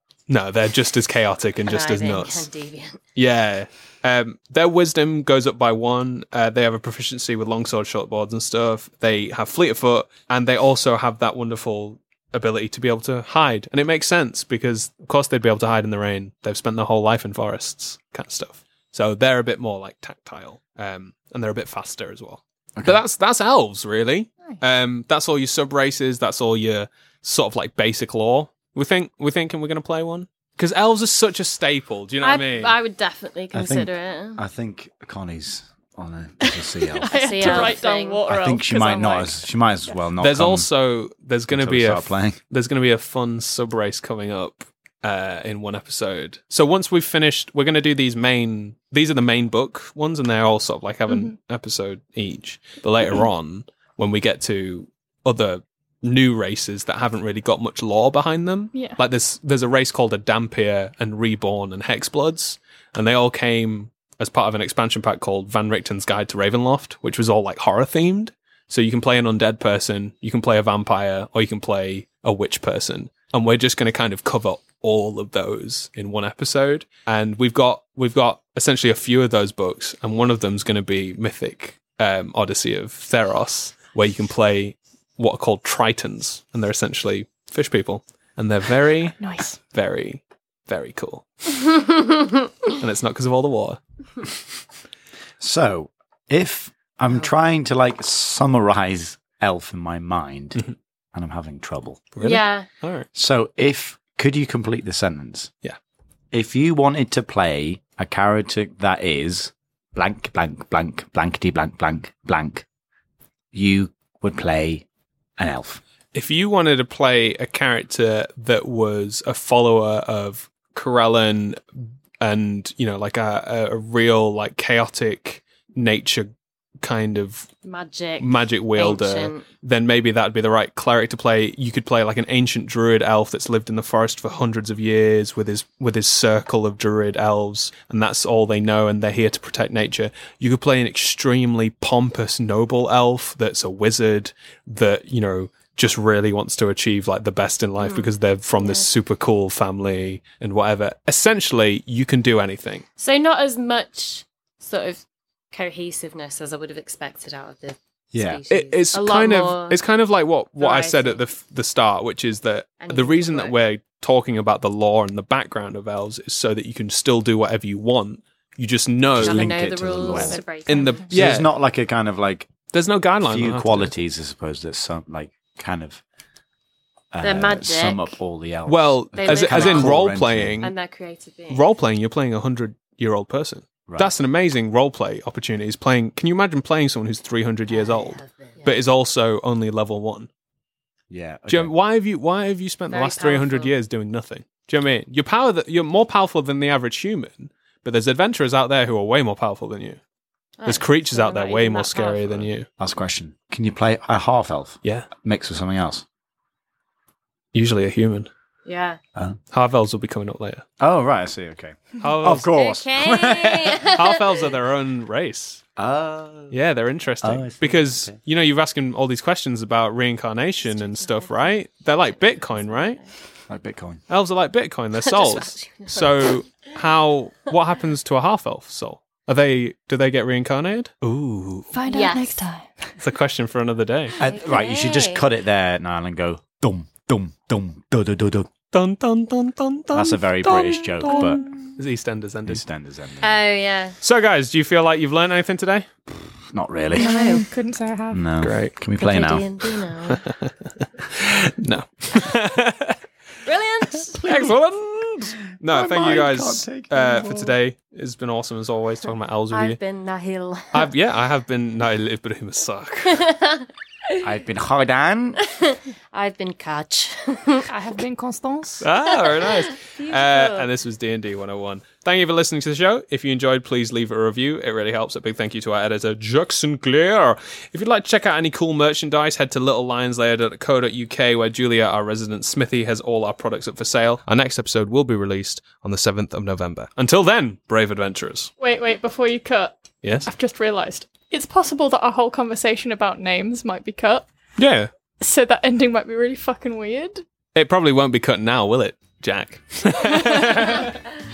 no, they're just as chaotic and just as Conniving nuts. And deviant. Yeah. Um, their wisdom goes up by one. Uh, they have a proficiency with longsword, shortboards, and stuff. They have fleet of foot, and they also have that wonderful ability to be able to hide. And it makes sense because, of course, they'd be able to hide in the rain. They've spent their whole life in forests, kind of stuff. So they're a bit more like tactile, um, and they're a bit faster as well. But that's that's elves, really. Um, that's all your sub races. That's all your sort of like basic lore. We think we thinking we're going to play one because elves are such a staple. Do you know I, what I mean? I would definitely think- consider it. I think Connie's on a, as a sea elf. I had See to how write down thing- water I think elf she 'cause might I'm not. like, as, she might as well not. there's come also there's going to until be we a start playing. there's going to be a fun sub race coming up uh, in one episode. So once we've finished, we're going to do these main. These are the main book ones, and they're all sort of like have an episode each. But later on, when we get to other new races that haven't really got much lore behind them, Yeah. like there's there's a race called a Dampier and Reborn and Hexbloods, and they all came as part of an expansion pack called Van Richten's Guide to Ravenloft, which was all like horror themed. So you can play an undead person, you can play a vampire, or you can play a witch person. And we're just going to kind of cover all of those in one episode. And we've got we've got essentially a few of those books, and one of them's going to be Mythic um, Odyssey of Theros, where you can play what are called tritons, and they're essentially fish people, and they're very, nice. very, very cool. and it's not because of all the water. So, if Oh. I'm trying to like summarize elf in my mind, and I'm having trouble. Yeah. All right. So, if could you complete the sentence? Yeah. If you wanted to play a character that is blank, blank, blank, blankety, blank, blank, blank, you would play an elf. if you wanted to play a character that was a follower of Corellan and you know like a, a- a real like chaotic nature kind of Magic. magic wielder Ancient. then maybe that'd be the right cleric to play you could play like an ancient druid elf that's lived in the forest for hundreds of years with his with his circle of druid elves and that's all they know and they're here to protect nature you could play an extremely pompous noble elf that's a wizard that you know just really wants to achieve like the best in life because they're from this super cool family and whatever essentially you can do anything So not as much sort of cohesiveness as I would have expected out of the Yeah. species. it, it's a lot kind more- of it's kind of like what what I said variety. at the f- the start, which is that And the you reason can that we're talking about the lore and the background of elves is so that you can still do whatever you want. You just know gotta link know it the to the rules law. to break in the them. So yeah. There's not like a kind of like there's no guideline. on how few to do it. qualities, I suppose, that some like kind of uh, They're magic. sum up all the elves. Well, They as live as in in a- role playing, and their creative being. role playing, you're playing a hundred year old person. Right. That's an amazing role play opportunity. Is playing? Can you imagine playing someone who's three hundred years old, but is also only level one? yeah. Do you know- okay. why have you why have you spent the Very last three hundred powerful. years doing nothing? Do you know what I mean? You're power that you're more powerful than the average human, but there's adventurers out there who are way more powerful than you. There's Oh, creatures so out they're there not way even more that scarier powerful. than you. Last question. Can you play a half elf Yeah. mixed with something else? Usually a human. Yeah. Half elves will be coming up later. Oh, right. I see. Okay. Half elves, course. Okay. half elves are their own race. Uh, Yeah, they're Oh, interesting I see. because Okay. you know you're asking all these questions about reincarnation and stuff, right? They're like Bitcoin, right? Like Bitcoin. Elves are like Bitcoin; they're souls. you know. so, how? What happens to a half elf soul? Are they? Do they get reincarnated? Ooh, Find Yes. out next time. it's a question for another day. Uh, right. You should just Okay. cut it there, Niall, and go dum, dum, dum, du, du, du, du. Dun dun dun dun dun. That's a very British joke, but It's EastEnders ended. it's standards ending. Oh yeah. So, guys, do you feel like you've learned anything today? Not really. No, couldn't say I have. No. Great. Can we play now? D&D now. No. Brilliant. Excellent. No, My thank you guys mind can't take uh, for anymore. today. It's been awesome as always talking about elves with you. I've been Nahil. I've yeah, I have been no Ibrahim suck. I've been Hardan. I've been Kaj. I have been Constance. ah, very nice. Uh, and this was D and D 101. Thank you for listening to the show. If you enjoyed, please leave a review. It really helps. A big thank you to our editor, Jackson Clear. If you'd like to check out any cool merchandise, head to littlelionslayer.co.uk where Julia, our resident smithy, has all our products up for sale. Our next episode will be released on the 7th of November. Until then, brave adventurers. Wait, wait, before you cut, Yes? I've just realised it's possible that our whole conversation about names might be cut, Yeah. so that ending might be really fucking weird. It probably won't be cut now, will it, Jack?